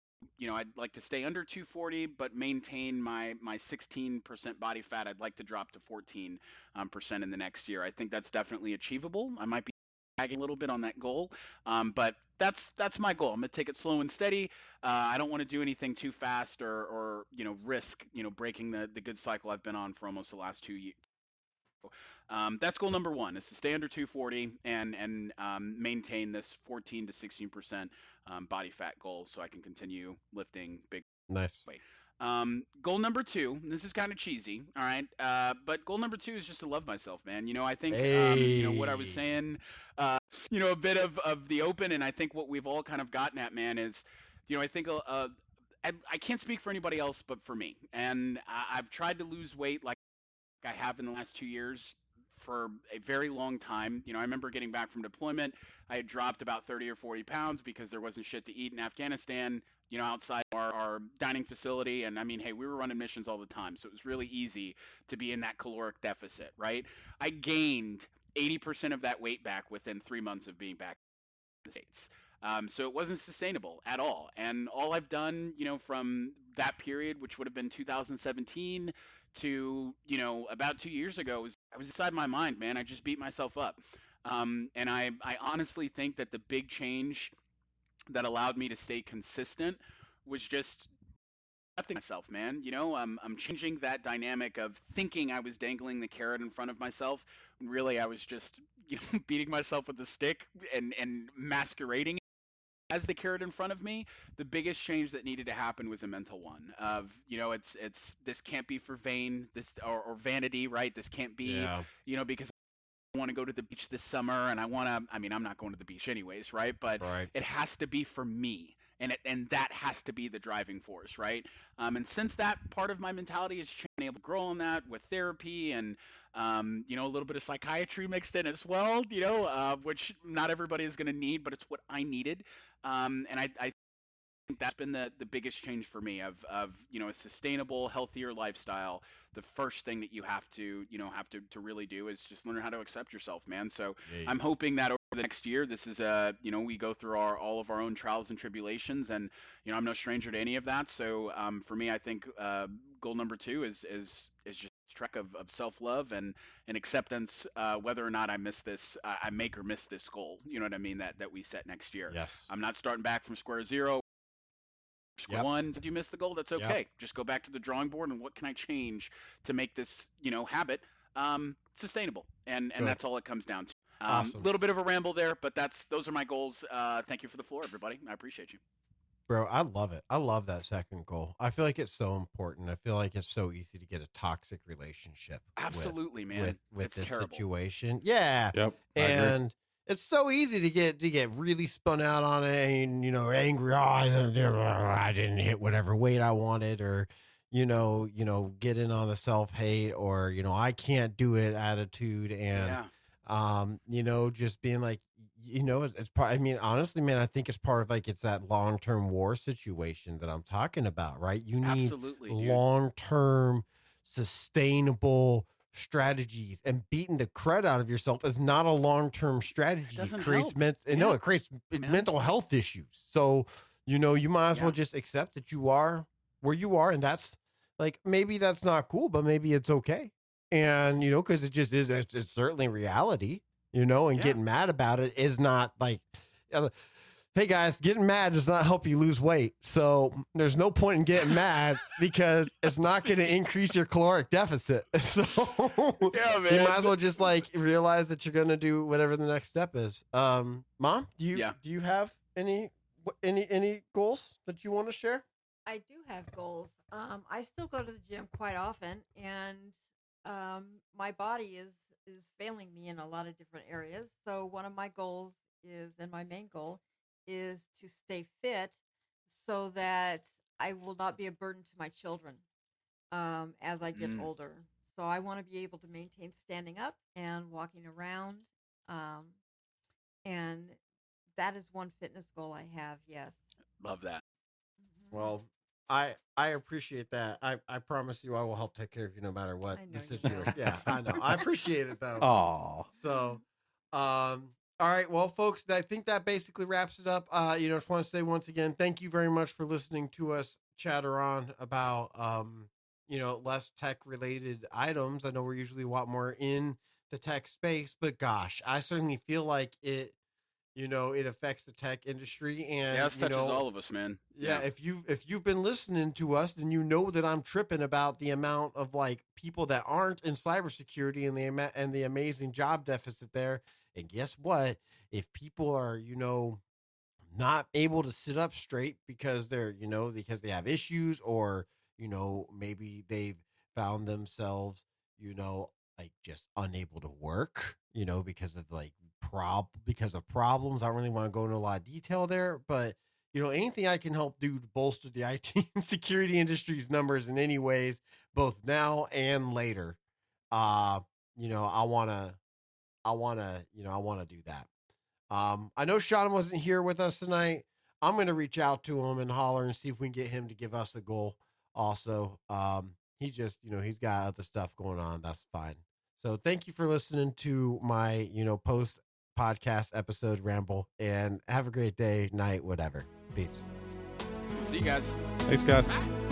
you know, I'd like to stay under 240, but maintain my my 16% body fat. I'd like to drop to 14 um, percent in the next year. I think that's definitely achievable. I might be lagging a little bit on that goal, um, but that's that's my goal. I'm gonna take it slow and steady. Uh, I don't want to do anything too fast or or you know risk you know breaking the the good cycle I've been on for almost the last two years. Um, that's goal number one: is to stay under 240 and and um, maintain this 14 to 16 percent um, body fat goal, so I can continue lifting big. Nice. Weight. Um, goal number two, this is kind of cheesy, all right, uh, but goal number two is just to love myself, man. You know, I think, hey. um, you know, what I was saying, uh, you know, a bit of, of the open. And I think what we've all kind of gotten at, man, is, you know, I think uh, I, I can't speak for anybody else but for me. And I, I've tried to lose weight like I have in the last two years for a very long time. You know, I remember getting back from deployment. I had dropped about 30 or 40 pounds because there wasn't shit to eat in Afghanistan, you know, outside our, our dining facility. And I mean, hey, we were running missions all the time. So it was really easy to be in that caloric deficit, right? I gained 80% of that weight back within three months of being back in the States. Um, so it wasn't sustainable at all. And all I've done, you know, from that period, which would have been 2017 to, you know, about two years ago, was I was inside my mind, man. I just beat myself up. Um, and I, I honestly think that the big change that allowed me to stay consistent was just accepting myself, man. You know, I'm I'm changing that dynamic of thinking I was dangling the carrot in front of myself really I was just you know beating myself with a stick and and masquerading as the carrot in front of me. The biggest change that needed to happen was a mental one of you know it's it's this can't be for vain this or, or vanity, right? This can't be yeah. you know because I want to go to the beach this summer and I want to I mean I'm not going to the beach anyways, right? But right. it has to be for me and it, and that has to be the driving force, right? Um, and since that part of my mentality has been able to grow on that with therapy and um, you know a little bit of psychiatry mixed in as well, you know, uh, which not everybody is going to need, but it's what I needed. Um, and I, I think that's been the, the biggest change for me of, of you know a sustainable healthier lifestyle the first thing that you have to you know have to, to really do is just learn how to accept yourself man so yeah. i'm hoping that the next year this is a you know we go through our all of our own trials and tribulations and you know i'm no stranger to any of that so um, for me i think uh, goal number two is is is just trek of, of self-love and and acceptance uh, whether or not i miss this uh, i make or miss this goal you know what i mean that that we set next year yes i'm not starting back from square zero square yep. one. If you miss the goal, that's okay. Yep. Just go back to the drawing board and what can I change to make this, you know, habit um, sustainable? And and Good. that's all it comes down to. A um, awesome. little bit of a ramble there, but that's those are my goals. Uh, thank you for the floor, everybody. I appreciate you. bro. I love it. I love that second goal. I feel like it's so important. I feel like it's so easy to get a toxic relationship. Absolutely, with, man. With, with it's this terrible. situation. Yeah. Yep. And it's so easy to get to get really spun out on it and you know angry. Oh, I didn't hit whatever weight I wanted, or you know, you know, get in on the self hate, or you know, I can't do it attitude, and yeah. Um, you know, just being like, you know, it's, it's part. I mean, honestly, man, I think it's part of like it's that long term war situation that I'm talking about, right? You need long term, sustainable strategies and beating the crud out of yourself is not a long-term strategy. It, doesn't creates help. ment- Yeah. no, it creates Yeah. mental health issues. So, you know, you might as well just accept that you are where you are and that's like maybe that's not cool, but maybe it's okay. And you know, because it just is it's, it's certainly reality, you know, and Yeah. getting mad about it is not like uh, hey guys, getting mad does not help you lose weight. So there's no point in getting mad because it's not going to increase your caloric deficit. So Yeah, you might as well just like realize that you're going to do whatever the next step is. Um, mom, do you Yeah. do you have any any any goals that you want to share? I do have goals. Um, I still go to the gym quite often, and um, my body is is failing me in a lot of different areas. So one of my goals is, and my main goal is to stay fit, so that I will not be a burden to my children um, as I get Mm. older. So I want to be able to maintain standing up and walking around, um, and that is one fitness goal I have. Yes. Love that. Mhm. Well, I I appreciate that. I I promise you, I will help take care of you no matter what the situation. Yeah, I know. I appreciate it though. Oh, So, um, all right, well, folks, I think that basically wraps it up. Uh, you know, just want to say once again, thank you very much for listening to us chatter on about, um, you know, less tech related items. I know we're usually a lot more in the tech space, but gosh, I certainly feel like it. You know, it affects the tech industry, and yeah, you touches know, all of us, man. yeah, if you if you've been listening to us, then you know that I'm tripping about the amount of like people that aren't in cybersecurity and the and the amazing job deficit there. And guess what? If people are, you know, not able to sit up straight because they're, you know, because they have issues or, you know, maybe they've found themselves, you know, like just unable to work, you know, because of like prob because of problems. I don't really want to go into a lot of detail there, but you know, anything I can help do to bolster the IT security industry's numbers in any ways, both now and later. Uh, you know, I wanna I wanna, you know, I wanna do that. Um, I know Sean wasn't here with us tonight. I'm gonna reach out to him and holler and see if we can get him to give us a goal also. Um, he just, you know, he's got other stuff going on. That's fine. So thank you for listening to my, you know, post podcast episode ramble and have a great day, night, whatever. Peace. See you guys. thanks, guys.